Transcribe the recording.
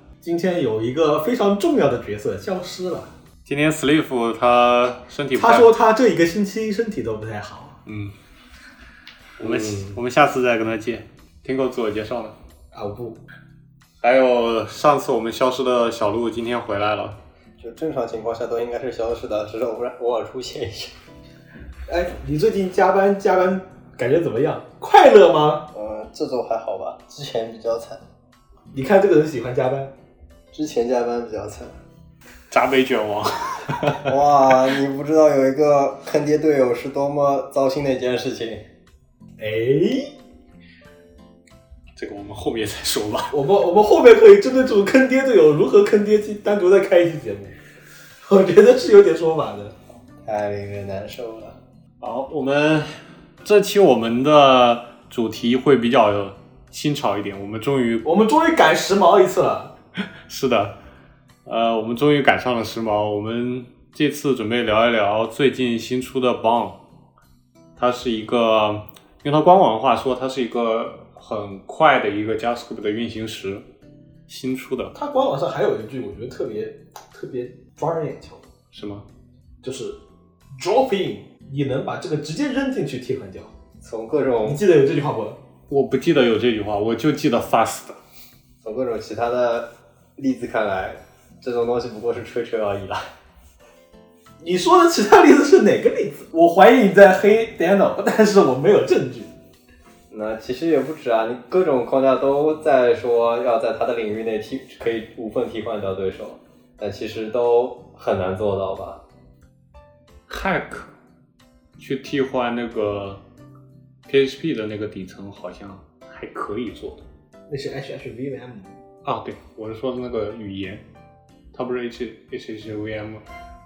今天有一个非常重要的角色消失了，今天 Sleeve 他身体不太他说他这一个星期身体都不太好嗯，我们、嗯我们下次再跟他见。听够自我介绍了，啊，我不，还有上次我们消失的小鹿今天回来了。就正常情况下都应该是消失的，只是偶然偶尔出现一下。哎，你最近加班加班感觉怎么样？快乐吗？嗯，这周还好吧，之前比较惨，你看这个人喜欢加班，之前加班比较惨。闸北卷王， 哇，你不知道有一个坑爹队友是多么糟心的一件事情。哎，这个我们后面再说吧。我们我们后面可以针对这种坑爹队友如何坑爹去单独再开一期节目，我觉得是有点说法的。太令人难受了。好，我们这期我们的主题会比较新潮一点。我们终于我们终于赶时髦一次了，是的，呃，我们终于赶上了时髦。我们这次准备聊一聊最近新出的 Bond，它是一个用它官网的话说，它是一个很快的一个 JavaScript 的运行时新出的，他官网上还有一句我觉得特别特别抓人眼球，是吗？就是 drop in，你能把这个直接扔进去替换掉。从各你种记得有这句话不？我不记得有这句话，我就记得 fast。从各种其他的例子看来，这种东西不过是吹吹而已啦。你说的其他例子是哪个例子？我怀疑你在黑 Daniel，但是我没有证据。那其实也不止啊，你各种框架都在说要在他的领域内替可以无缝替换掉对手，但其实都很难做到吧？ hack 去替换那个 PHP 的那个底层，好像还可以做的。那是 HHVM，啊，对，我是说的那个语言，它不是 H H H V M